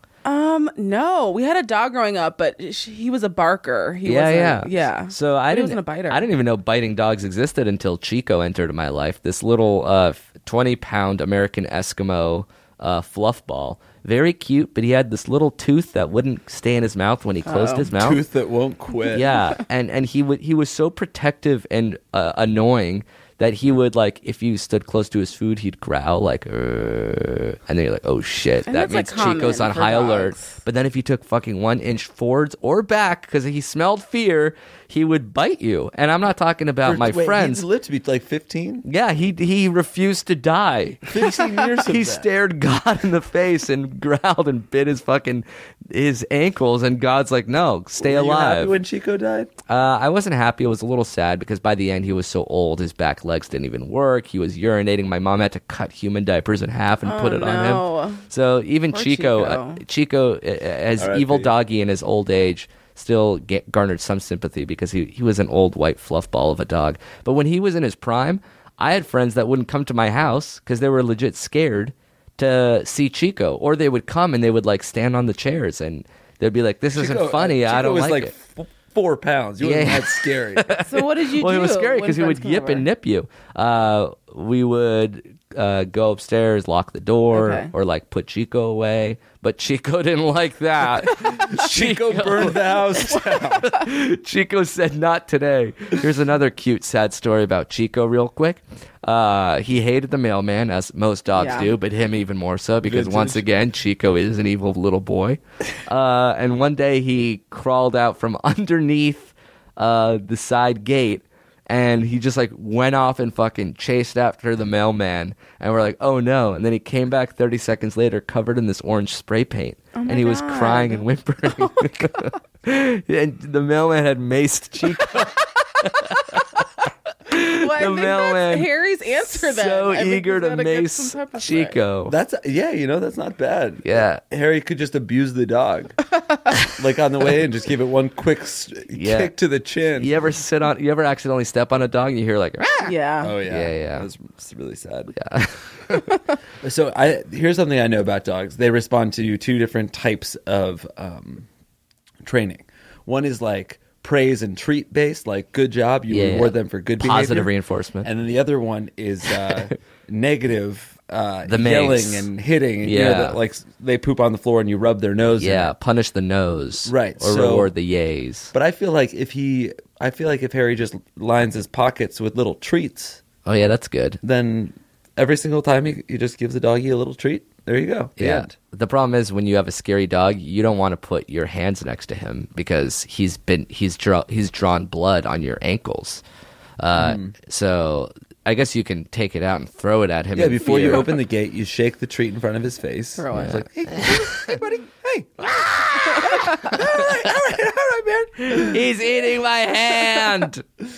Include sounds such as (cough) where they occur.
Um, no. We had a dog growing up, but sh he was a barker. He yeah, yeah, wasn't, yeah. So I But he didn't. wasn't a biter. I didn't even know biting dogs existed until Chico entered my life. This little uh, twenty-pound American Eskimo uh, fluff ball, very cute, but he had this little tooth that wouldn't stay in his mouth when he closed his mouth. Tooth that won't quit. yeah and and he would he was so protective and uh, annoying that he would like if you stood close to his food he'd growl like "Urgh," and then you're like oh shit And that that's, like, means chico's common on for high alert dogs. but then if you took fucking one inch forwards or back because he smelled fear he would bite you and i'm not talking about Uh, my Wait, he friends lived to be (laughs) like 15? yeah he he refused to die 15 years of he that. stared God in the face and (laughs) growled and bit his fucking his ankles, and God's like, "No, stay Were you happy alive." when Chico died? Uh, I wasn't happy. I was a little sad because by the end he was so old, his back legs didn't even work. He was urinating. My mom had to cut human diapers in half and put it on Oh, no. him. So even Poor Chico, uh, Chico, uh, as R.I.P. evil doggy in his old age, still get, garnered some sympathy because he he was an old white fluff ball of a dog. But when he was in his prime, I had friends that wouldn't come to my house because they were legit scared to see Chico, or they would come and they would like stand on the chairs and. They'd be like, "This Chico- uh, isn't funny. Chico I don't was like, like it." f- four pounds. You yeah. Yeah. that's scary. (laughs) So what did you well, it do? was scary when because he friends would came yip over? and nip you. Uh, we would uh, go upstairs, lock the door, Okay. or like put Chico away. But Chico (laughs) didn't like that. Chico burned the house (laughs) down. Chico said, "Not today." Here's another cute, sad story about Chico, real quick. Uh, he hated the mailman, as most dogs Yeah. do, but him even more so because once again, Chico is an evil little boy. Uh, and one day he crawled out from (laughs) underneath uh, the side gate. And he just like went off and fucking chased after the mailman. And we're like, oh no. And then he came back 30 seconds later covered in this orange spray paint. and he was crying and whimpering. (laughs) and the mailman had maced Chico. Well, I the think mailman that's Harry's answer then. so I think eager he's to gotta get mace some type of way. Chico. That's yeah, you know that's not bad. Yeah. Harry could just abuse the dog, like on the way in, just give it one quick s Yeah. kick to the chin. You ever sit on? You ever accidentally step on a dog and you hear like, "Ah!" Yeah. Oh yeah, Yeah, yeah. That's it's really sad. Yeah. (laughs) so I here's something I know about dogs. They respond to two different types of um, training. One is like praise and treat based, like good job, you Yeah. reward them for good Positive behavior. reinforcement. and then the other one is (laughs) uh, negative. Uh, The mace. yelling and hitting, and, you know, Yeah. that, like they poop on the floor and you rub their nose. in yeah, it. punish the nose, Right, or so- reward the yays. But I feel like if he, I feel like if Harry just lines his pockets with little treats, Oh yeah, that's good. then every single time he, he just gives the doggy a little treat. There you go. The Yeah. end. The problem is when you have a scary dog, you don't want to put your hands next to him because he's been he's draw he's drawn blood on your ankles. Uh, Hmm. So I guess you can take it out and throw it at him. Yeah. in Before you fear. (laughs) open the gate, you shake the treat in front of his face. Throw It's it. like, hey, hey, buddy, (laughs) hey. all right, all right, all right, man. He's eating my hand.